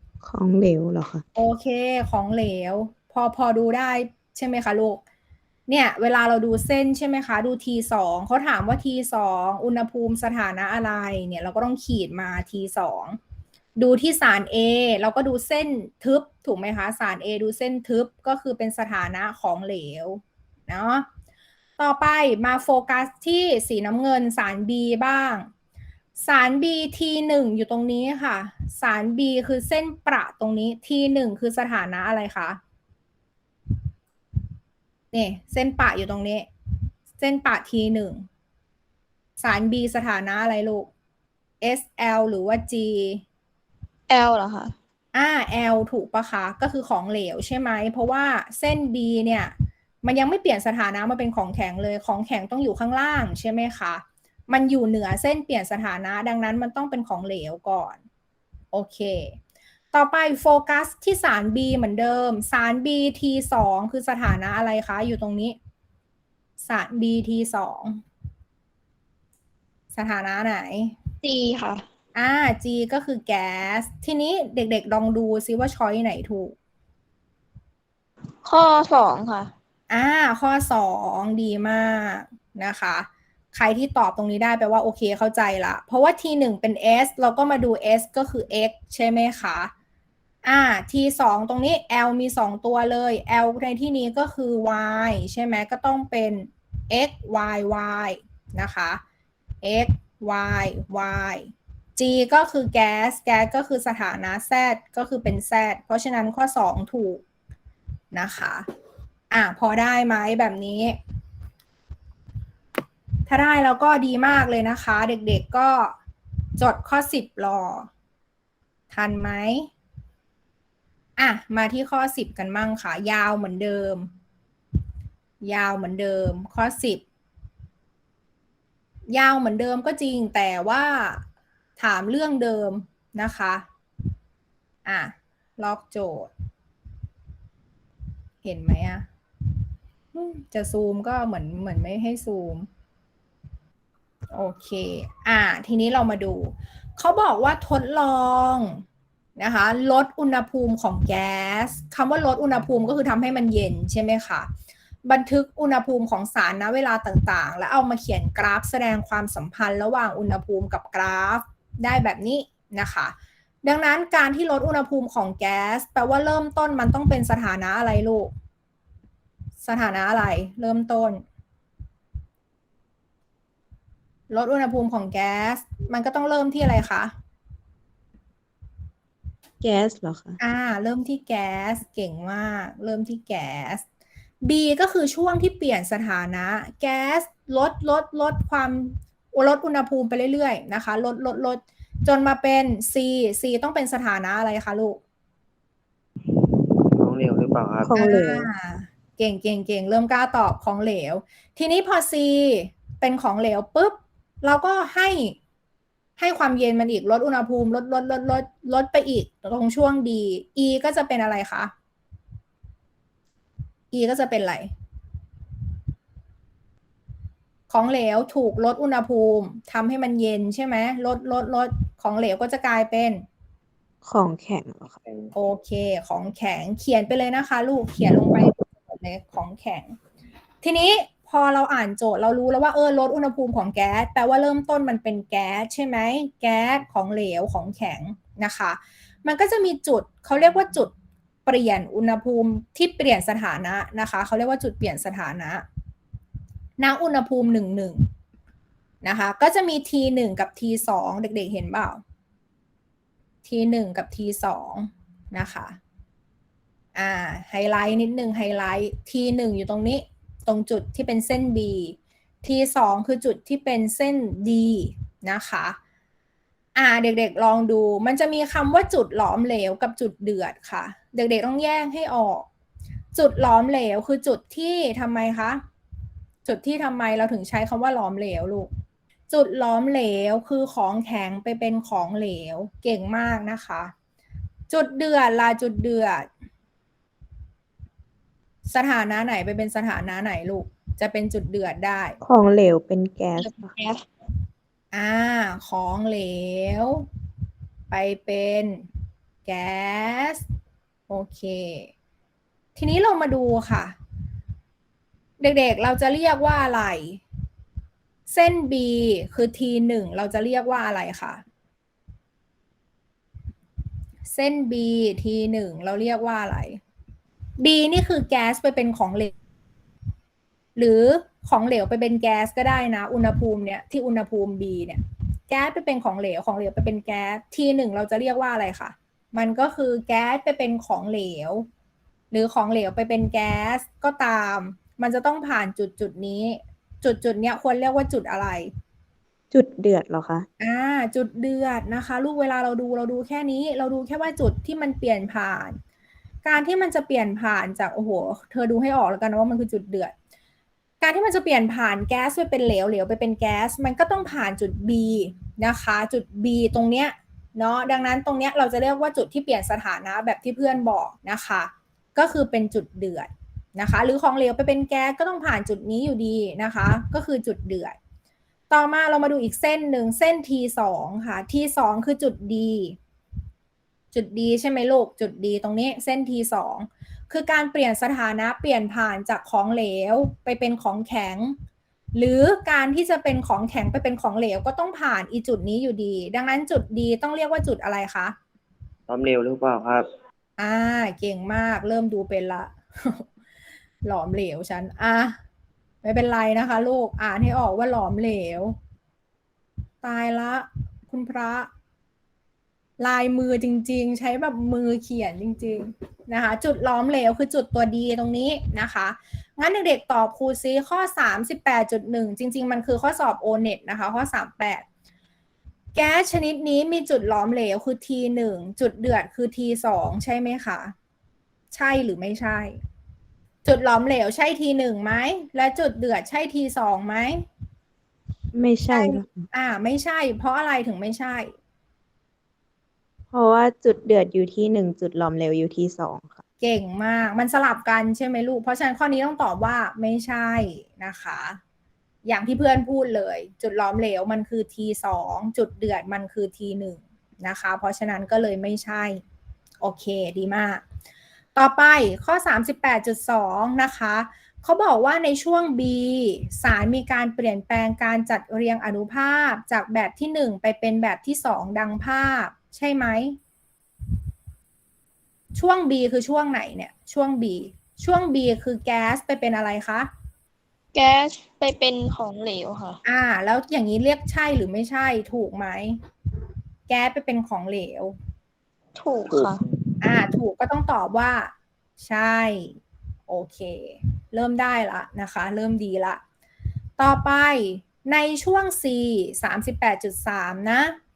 ของเหลวเหรอคะ โอเค ของเหลว พอพอดูได้ใช่ไหมคะลูก เนี่ย เวลาเราดูเส้นใช่ไหมคะ ดู T สองเขาถามว่า T สองอุณหภูมิสถานะอะไร เนี่ย เราก็ต้องขีดมา T สองดูที่สาร A เราก็ดูเส้นทึบถูกไหมคะ สาร A ดูเส้นทึบก็คือเป็นสถานะของเหลวเนาะต่อไปมาโฟกัสที่สีน้ำเงินสาร B บ้าง สาร B T หนึ่งอยู่ตรงนี้ค่ะ สาร B คือเส้นประตรงนี้ T หนึ่งคือสถานะอะไรคะ นี่ เส้นปะอยู่ตรงนี้ เส้นปะ T หนึ่งสาร B สถานะอะไรลูก S L หรือว่า G L เหรอคะอ่า L ถูกปะคะ ก็คือของเหลวใช่ไหม เพราะว่าเส้น B เนี่ย มันยังไม่เปลี่ยนสถานะมาเป็นของแข็งเลย ของแข็งต้องอยู่ข้างล่างใช่ไหมคะ มันอยู่เหนือเส้นเปลี่ยนสถานะ ดังนั้นมันต้องเป็นของเหลวก่อน โอเค ต่อไปโฟกัสที่สาร B เหมือนเดิม สาร B T สองคือสถานะอะไรคะ อยู่ตรงนี้ สาร B T สองสถานะไหน G ค่ะ อ่า G ก็คือแก๊ส ทีนี้เด็กๆลองดูซิว่าช้อยไหนถูก ข้อสองค่ะ อ่า ข้อสองดีมากนะคะ ใครที่ตอบตรงนี้ได้แปลว่าโอเคเข้าใจละ เพราะว่า T หนึ่งเป็น S เราก็มาดู S ก็คือ X ใช่ไหมคะ อ่า T สองตรงนี้ L มีสองตัวเลย L ในที่นี้ก็คือ Y ใช่ไหมก็ต้องเป็น X Y Y นะคะ X Y Y G ก็คือแก๊ส แก๊สก็คือสถานะ Z ก็คือเป็น Z เพราะฉะนั้นข้อสองถูกนะคะ อะพอได้ไหมแบบนี้ ถ้าได้แล้วก็ดีมากเลยนะคะ เด็กๆก็จดข้อสิบรอ ทันไหมอะ มาที่ข้อสิบกันมั่งค่ะ ยาวเหมือนเดิม ยาวเหมือนเดิม ข้อสิบยาวเหมือนเดิมก็จริงแต่ว่าถามเรื่องเดิมนะคะ อะ ลอกโจทย์ เห็นไหมอะ จะซูมก็เหมือนเหมือนไม่ให้ซูม โอเค อ่า ทีนี้เรามาดู เขาบอกว่าทดลองนะคะ ลดอุณหภูมิของแก๊สคำว่าลดอุณหภูมิก็คือทำให้มันเย็นใช่ไหมคะ บันทึกอุณหภูมิของสารณเวลาต่างๆ แล้วเอามาเขียนกราฟแสดงความสัมพันธ์ระหว่างอุณหภูมิกับกราฟได้แบบนี้นะคะ ดังนั้นการที่ลดอุณหภูมิของแก๊สแปลว่าเริ่มต้นมันต้องเป็นสถานะอะไรลูก สถานะอะไร เริ่มต้น ลดอุณหภูมิของแก๊ส มันก็ต้องเริ่มที่อะไรคะ แก๊สเหรอคะ อ่า เริ่มที่แก๊ส เก่งมาก เริ่มที่แก๊ส B ก็คือช่วงที่เปลี่ยนสถานะ แก๊สลดลดลดความลดอุณหภูมิไปเรื่อยๆ นะคะ ลดลดลดจนมาเป็น C C ต้องเป็นสถานะอะไรคะลูกของเหลวหรือเปล่าครับ ของเหลว อ่าเก่งเก่งเก่งเริ่มกล้าตอบของเหลว ทีนี้พอ C เป็นของเหลวปุ๊บ เราก็ให้ให้ความเย็นมันอีกลดอุณหภูมิลดลดลดลดลดไปอีกตรงช่วงดี E ก็จะเป็นอะไรคะ E ก็จะเป็นอะไร ของเหลวถูกลดอุณหภูมิทำให้มันเย็นใช่ไหมลดลดลดของเหลวก็จะกลายเป็น ของแข็งเหรอคะโอเค ของแข็งเขียนไปเลยนะคะ ลูกเขียนลงไปเลยของแข็ง ทีนี้ พอเราอ่านโจทย์เรารู้แล้วว่าเออลดอุณหภูมิของแก๊สแปลว่าเริ่มต้นมันเป็นแก๊สใช่ไหมแก๊สของเหลวของแข็งนะคะ มันก็จะมีจุดเขาเรียกว่าจุดเปลี่ยนอุณหภูมิที่เปลี่ยนสถานะนะคะเขาเรียกว่าจุดเปลี่ยนสถานะณอุณหภูมิหนึ่งหนึ่งนะคะ ก็จะมี T หนึ่งกับ T สองเด็กๆเห็นเปล่า T หนึ่งกับ T สองนะคะ อ่า ไฮไลท์นิดนึงไฮไลท์ T หนึ่งอยู่ตรงนี้ ตรงจุดที่เป็นเส้น B T สองคือจุดที่เป็นเส้น D นะคะ อ่าเด็กๆลองดู มันจะมีคำว่าจุดหลอมเหลวกับจุดเดือดค่ะ เด็กๆต้องแยกให้ออก จุดหลอมเหลวคือจุดที่ทำไมคะ จุดที่ทำไมเราถึงใช้คำว่าหลอมเหลวลูก จุดหลอมเหลวคือของแข็งไปเป็นของเหลว เก่งมากนะคะ จุดเดือดล่ะจุดเดือด สถานะไหนไปเป็นสถานะไหนลูก จะเป็นจุดเดือดได้ ของเหลวเป็นแก๊สเหรอคะแก๊สอ่า ของเหลว ไปเป็นแก๊ส โอเค ทีนี้เรามาดูค่ะ เด็กๆ เราจะเรียกว่าอะไร เส้น B คือ T หนึ่งเราจะเรียกว่าอะไรคะเส้น B T หนึ่งเราเรียกว่าอะไร B นี่คือแก๊สไปเป็นของเหลว หรือของเหลวไปเป็นแก๊สก็ได้นะ อุณหภูมิเนี่ยที่อุณหภูมิ B เนี่ย แก๊สไปเป็นของเหลว ของเหลวไปเป็นแก๊ส T หนึ่งเราจะเรียกว่าอะไรคะ มันก็คือแก๊สไปเป็นของเหลว หรือของเหลวไปเป็นแก๊สก็ตาม มันจะต้องผ่านจุดจุดนี้ จุดจุดเนี้ยควรเรียกว่าจุดอะไร จุดเดือดเหรอคะ อ่า จุดเดือดนะคะ ลูกเวลาเราดูเราดูแค่นี้ เราดูแค่ว่าจุดที่มันเปลี่ยนผ่าน การที่มันจะเปลี่ยนผ่านจากโอ้โห เธอดูให้ออกแล้วกันนะว่ามันคือจุดเดือด การที่มันจะเปลี่ยนผ่านแก๊สไปเป็นเหลวเหลวไปเป็นแก๊ส มันก็ต้องผ่านจุด B นะคะ จุด B ตรงเนี้ยเนาะ ดังนั้นตรงเนี้ยเราจะเรียกว่าจุดที่เปลี่ยนสถานะแบบที่เพื่อนบอกนะคะ ก็คือเป็นจุดเดือดนะคะ หรือของเหลวไปเป็นแก๊สก็ต้องผ่านจุดนี้อยู่ดีนะคะ ก็คือจุดเดือด ต่อมาเรามาดูอีกเส้นหนึ่งเส้น T2 ค่ะ T2 คือจุด D จุด D ใช่ไหมลูกจุด D ตรงนี้เส้น T2 คือการเปลี่ยนสถานะเปลี่ยนผ่านจากของเหลวไปเป็นของแข็ง หรือการที่จะเป็นของแข็งไปเป็นของเหลวก็ต้องผ่านอีจุดนี้อยู่ดี ดังนั้นจุด D ต้องเรียกว่าจุดอะไรคะล้อมเร็วหรือเปล่าครับ อ่า เก่งมากเริ่มดูเป็นละ หลอมเหลวฉัน อะไม่เป็นไรนะคะ ลูกอ่านให้ออกว่าหลอมเหลว ตายละ คุณพระ ลายมือจริง ๆ ใช้แบบมือเขียนจริง ๆนะคะ จุดหล้อมเหลวคือจุดตัวดีตรงนี้นะคะ งั้นเด็กๆตอบครูซิข้อ 38.1 จริง ๆ มันคือข้อสอบ o n e t นะคะข้อ 38แก๊สชนิดนี้มีจุดหลอมเหลวคือ T1 จุดเดือดคือ T2 ใช่ไหมคะ ใช่หรือไม่ใช่ จุดหลอมเหลวใช่ T1 ไหม และจุดเดือดใช่ T2 ไหม ไม่ใช่หรอกค่ะอ่า ไม่ใช่ เพราะอะไรถึงไม่ใช่ เพราะว่าจุดเดือดอยู่ที่หนึ่งจุดหลอมเหลวอยู่ที่สองค่ะ เก่งมาก มันสลับกันใช่ไหมลูก เพราะฉะนั้นข้อนี้ต้องตอบว่าไม่ใช่นะคะ อย่างที่เพื่อนพูดเลย จุดล้อมเหลวมันคือ T2 จุดเดือดมันคือ T1 นะคะ เพราะฉะนั้นก็เลยไม่ใช่ โอเคดีมาก ต่อไปข้อ 38.2 นะคะเขาบอกว่าในช่วง B สารมีการเปลี่ยนแปลงการจัดเรียงอนุภาคจากแบบที่ 1 ไปเป็นแบบที่ 2 ดังภาพ ใช่ไหม ช่วง B คือช่วงไหนเนี่ย ช่วง B ช่วง B คือแก๊สไปเป็นอะไรคะ แก๊สไปเป็นของเหลวค่ะ อ่า แล้วอย่างนี้เรียกใช่หรือไม่ใช่ ถูกไหม แก๊สไปเป็นของเหลว ถูกค่ะ อ่า ถูกก็ต้องตอบว่า ใช่ โอเค เริ่มได้ละนะคะ เริ่มดีละ ต่อไปในช่วง C 38.3 นะ